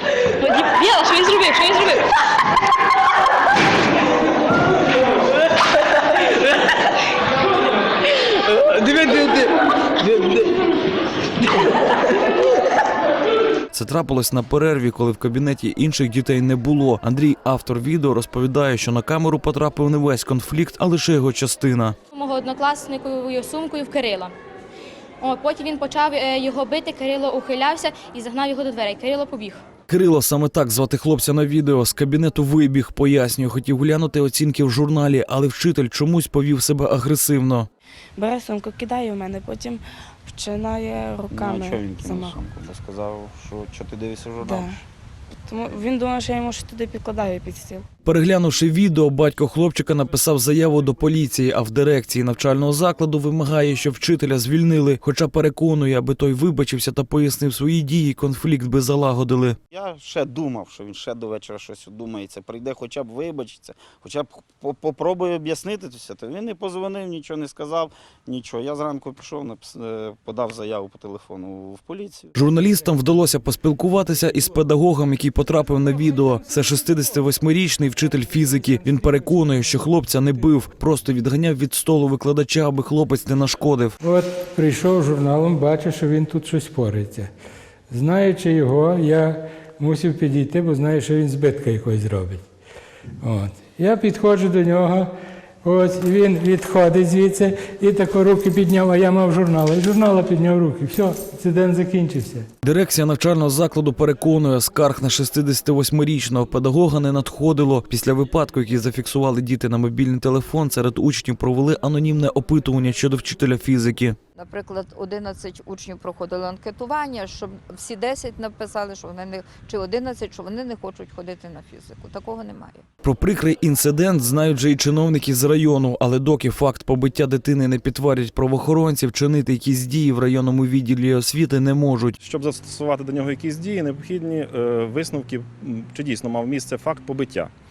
Я що він зробив? Що він зробив? Це трапилось на перерві, коли в кабінеті інших дітей не було. Андрій, автор відео, розповідає, що на камеру потрапив не весь конфлікт, а лише його частина. Мого однокласниковою сумкою в Кирила. О, потім він почав е, його бити, Кирило ухилявся і загнав його до дверей. Кирило побіг. Кирило саме так звати хлопця на відео. З кабінету вибіг, пояснює, хотів глянути оцінки в журналі, але вчитель чомусь повів себе агресивно. Бере сумку, кидає в мене, потім починає руками Ну, а чого він кинув замахувати. сумку? Бо сказав, що що ти дивишся журнал. Да. Тому він думав, що я йому щось туди підкладаю під стіл. Переглянувши відео, батько хлопчика написав заяву до поліції, а в дирекції навчального закладу вимагає, щоб вчителя звільнили, хоча переконує, аби той вибачився та пояснив свої дії, конфлікт би залагодили. Я ще думав, що він ще до вечора щось думається. Прийде, хоча б вибачиться, хоча б по- попробує об'яснити все. То він не позвонив, нічого не сказав, нічого. Я зранку пішов, е, подав заяву по телефону в поліцію. Журналістам вдалося поспілкуватися із педагогом, який потрапив на відео. Це 68-річний вчитель фізики. Він переконує, що хлопця не бив, просто відганяв від столу викладача, аби хлопець не нашкодив. От прийшов журналом, бачу, що він тут щось пориться. Знаючи його, я мусив підійти, бо знаю, що він збитка якось зробить. От. Я підходжу до нього, ось він відходить звідси і тако руки підняв, а я мав журнал. І журнала підняв руки. Все, інцидент закінчився. Дирекція навчального закладу переконує, скарг на 68-річного педагога не надходило. Після випадку, який зафіксували діти на мобільний телефон, серед учнів провели анонімне опитування щодо вчителя фізики. Наприклад, 11 учнів проходили анкетування, щоб всі 10 написали, що вони не чи 11, що вони не хочуть ходити на фізику. Такого немає. Про прикрий інцидент знають вже і чиновники з району, але доки факт побиття дитини не підтвердять правоохоронці, вчинити якісь дії в районному відділі освіти не можуть. Щоб застосувати до нього якісь дії, необхідні е, висновки, чи дійсно мав місце факт побиття.